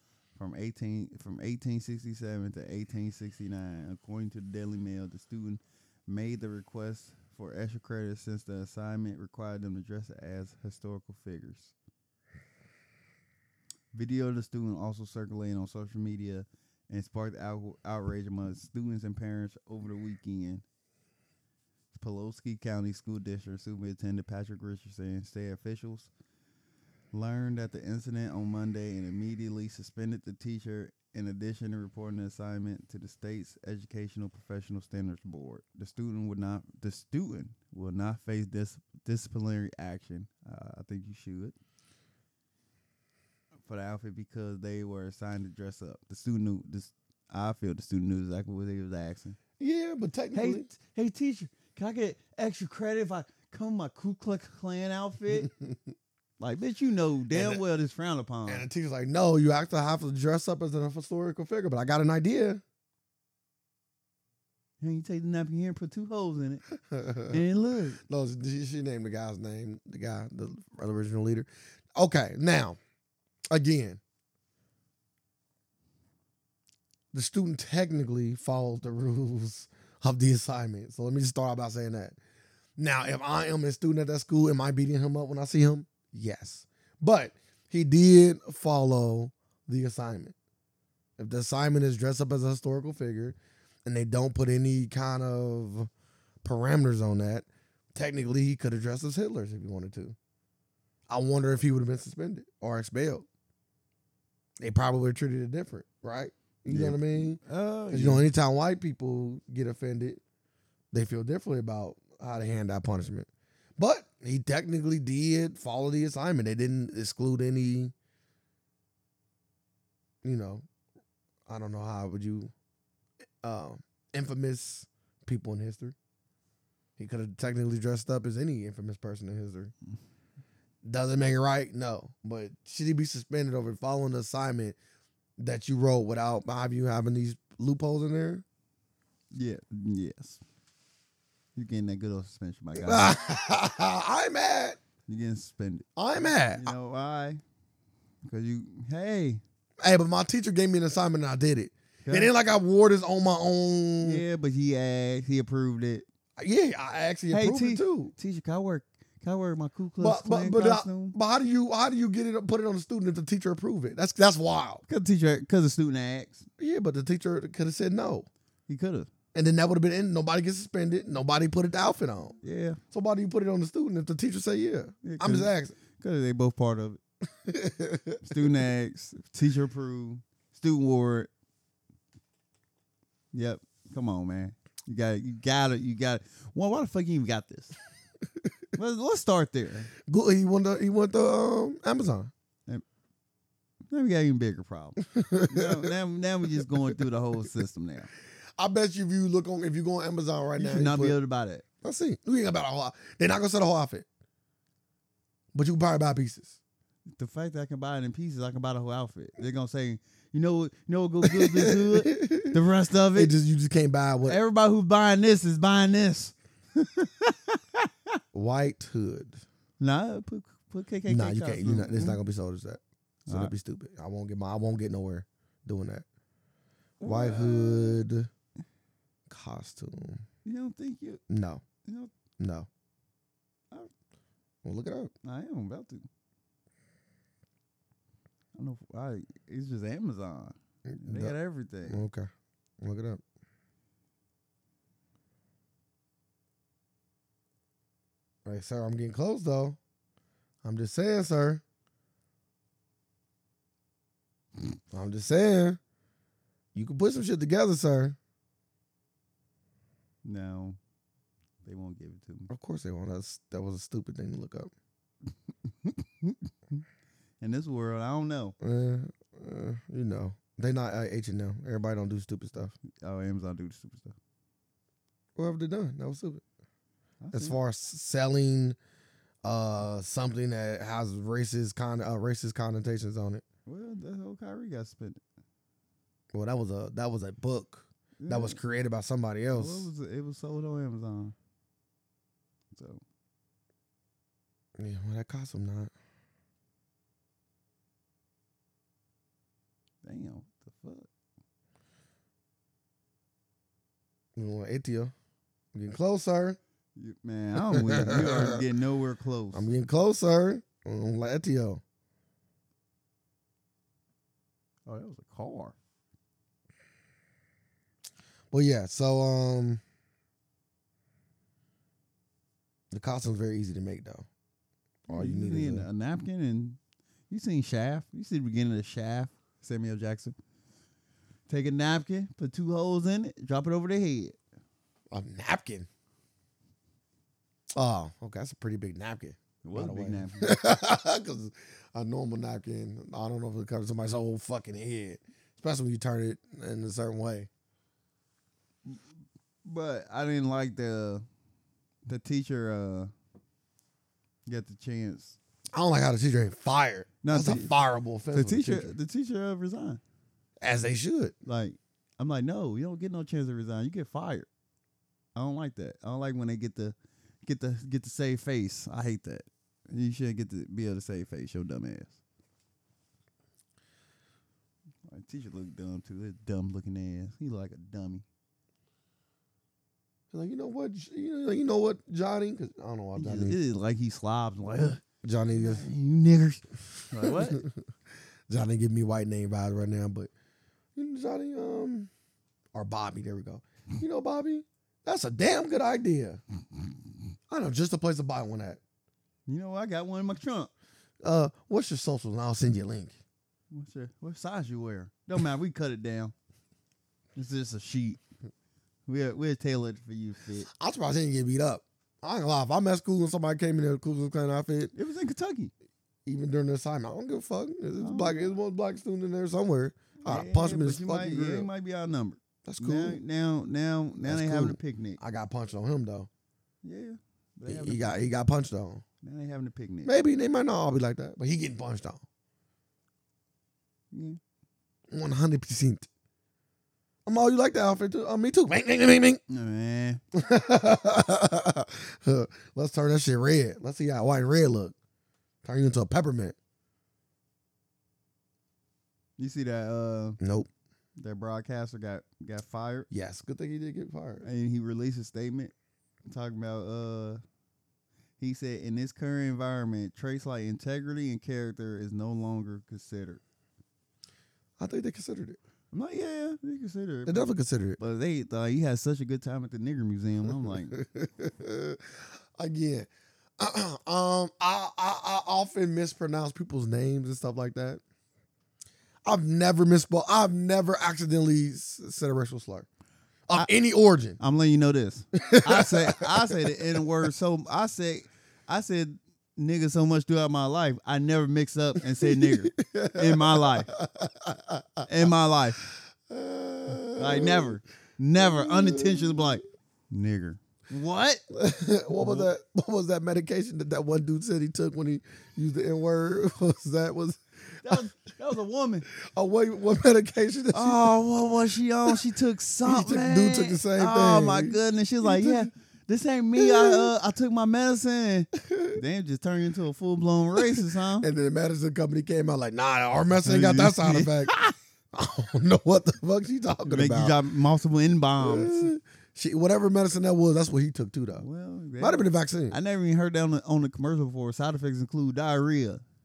from 18 from 1867 to 1869. According to the Daily Mail, the student made the request for extra credit since the assignment required them to dress as historical figures. Video of the student also circulated on social media and sparked out- outrage among students and parents over the weekend. Pulaski County School District Superintendent Patrick Richardson and state officials learned that the incident on Monday and immediately suspended the teacher in addition to reporting the assignment to the state's Educational Professional Standards Board. The student would not the student will not face dis- disciplinary action. Uh, I think you should for the outfit because they were assigned to dress up. The student knew this I feel the student knew exactly what they was asking. Yeah, but technically, Hey, hey, teacher, can I get extra credit if I come in my Ku Klux Klan outfit? like, bitch, you know damn And the- well this frowned upon. and uh, the teacher's like, "No, you actually have to dress up as an historical figure." But I got an idea. And you take the napkin here and put two holes in it, no, and look, she, she named the guy's name. The guy, the original leader. Okay, now, again, the student technically follows the rules of the assignment. So let me just start out by saying that. Now, if I am a student at that school, am I beating him up when I see him? Yes. But he did follow the assignment. If the assignment is dressed up as a historical figure and they don't put any kind of parameters on that, technically he could have dressed as Hitler's if he wanted to. I wonder if he would have been suspended or expelled. They probably treated it different, right? You know Yeah. what I mean? Uh, Oh, 'Cause, You know, anytime white people get offended, they feel differently about how they hand out punishment. But he technically did follow the assignment. They didn't exclude any, you know, I don't know how would you, uh, infamous people in history. He could have technically dressed up as any infamous person in history. Does it make it right? No. But should he be suspended over following the assignment that you wrote without my view having these loopholes in there? yeah, yes. You getting that good old suspension, my Ah. guy? I'm mad. you getting suspended. I'm mad. You know why? Because you, hey, Hey, but my teacher gave me an assignment and I did it. yeah, It ain't like I wore this on my own. Yeah, yeah, but he asked, he approved it. I actually Hey, approved T. it too. Teacher, can I work? Can I wear my Ku Klux But but Klan but, I- costume? but how do you how do you get it put it on the student if the teacher approved it? That's that's wild. Because the teacher, because the student asked, Yeah, but the teacher could have said no, he could have. and then that would have been in. Nobody gets suspended. Nobody put the outfit on. Yeah, So why do you put it on the student if the teacher say yeah? Yeah, I'm just because they both part of it. asking. Student asked, teacher approved, student wore it. Yep. Come on, man. You got it. You got it. You got it. Well, why the fuck you even got this? let's, let's start there. Go- he won the he won the um, Amazon. Now we got even bigger problem. now, now, now we're just going through the whole system now. I bet you if you look on if you go on Amazon right You now, should you not put- be able to buy that. I see. You ain't about a whole. They're not gonna sell the whole outfit, but you can probably buy pieces. The fact that I can buy it in pieces, I can buy the whole outfit. They're gonna say, you know what, you know what goes good with this hood? The rest of It it. just you just can't buy what Everybody who's buying this is buying this. white hood. Nah, put put KKK. nah, you can't. You not, it's costume. not gonna be sold as that. So Alright. that'd be stupid. I won't get my. I won't get nowhere doing that. Mm-hmm. White hood costume. You don't think you? No, you don't, no. Alright. Well, look it up. I am about to. I don't know. if- I, it's just Amazon. They No. got everything. Okay, look it up. Hey, sir, I'm getting close though. I'm just saying, sir. I'm just saying. You can put some shit together, sir. No, they won't give it to me. Of course they won't. That's that was a stupid thing to look up. In this world, I don't know. Uh, uh, you know, they not uh, H and M. Everybody don't do stupid stuff. Oh, Amazon do the stupid stuff. Whatever they done, that was stupid. I as see. far as selling uh something that has racist con uh, racist connotations on it. well, the whole Kyrie got suspended. Well, that was a that was a book that was Yeah. created by somebody Well, else. it Mm. was it was sold on Amazon. So yeah, well, that cost him not. damn, what the fuck? You know, Etio, I'm getting closer. You, man, I'm with you. You are getting nowhere close. I'm getting closer. I'm like Etio. oh, that was a car. Well, yeah. So um, the costume's very easy to make though. All you need is a, a napkin and you seen Shaft. You see the beginning of Shaft, Samuel Jackson. Take a napkin, put two holes in it, drop it over their head. a, a napkin. Oh, okay. That's a pretty big napkin. It was a By the big way. napkin. Because a normal napkin, I don't know if it covers somebody's whole fucking head, especially when you turn it in a certain way. But I didn't like the the teacher uh get the chance. I don't like how the teacher ain't fired. No, That's a the- fireable offense. The with the teacher the teacher uh, resigned. as they should. Like I'm like, no, you don't get no chance to resign. You get fired. I don't like that. I don't like when they get the get the get to save face. I hate that. You shouldn't get to be able to save face, your dumb ass. My teacher looked dumb too. His dumb looking ass. He like a dummy. He's like, you know what, J- you know, you know what, Johnny? Because I don't know why He just- Johnny. it is like he slobs like "Ugh, Johnny you just niggers. Like what? Johnny give me white name vibes right now, but you know, Johnny, um, or Bobby, there we go. You know, Bobby, that's a damn good idea. I know just a place to buy one at. you know I got one in my trunk. Uh, what's your socials? And I'll send you a link. What's your, what size you wear? Don't matter. We cut it down. It's just a sheet. We're we're tailored for you fit. I'm surprised he didn't get beat up. I ain't gonna lie, if I'm at school and somebody came in there with a Ku Klux Klan outfit, It was in Kentucky. even during the assignment, I don't give a fuck. It's Oh. black, it's one black student in there somewhere. I punched him but in his you fucking might, yeah, grill. you might be outnumbered. That's cool. Now now now, now That's they having a cool. picnic. I got punched on him though. Yeah. They He, having he a- got he got punched on. now they having a picnic. Maybe they might not all be like that, but he getting punched on. Yeah. One hundred percent. I'm all you like that outfit too. Uh, me too. Bang, bang, bang, bang, Man. bang. Let's turn that shit red. Let's see how white and red look. Turn you into a peppermint. You see that uh Nope. that broadcaster got got fired Yes. Good thing he did get fired. and he released a statement talking about uh he said in this current environment traits like integrity and character is no longer considered. I think they considered it. I'm like, yeah, yeah, they consider it. They definitely considered it. But they thought he had such a good time at the nigger museum. I'm like, again. um, I, I I often mispronounce people's names and stuff like that. I've never misspelled. I've never accidentally s- said a racial slur of I- any origin. I'm letting you know this. I say I say the N word so I say I said nigga so much throughout my life. I never mix up and say nigger in my life. In my life. Like never. Never unintentional like nigger. What? what was that? What was that medication that that one dude said he took when he used the N word? Was that was That was, that was a woman. oh wait, what medication? That she- Oh, what was she on? She took something. dude took the same Oh thing. my goodness. She was He like, took- yeah, this ain't me. I uh, I took my medicine. Damn, just turned into a full blown racist, huh? And then the Madison company came out like, nah, our medicine ain't got that side effect. I don't know what the fuck she talking Make you about. drop multiple N bombs. she, whatever medicine that was, that's what he took too though. Well, Might have that- been a vaccine. I never even heard that on the, on the commercial before. Side effects include diarrhea,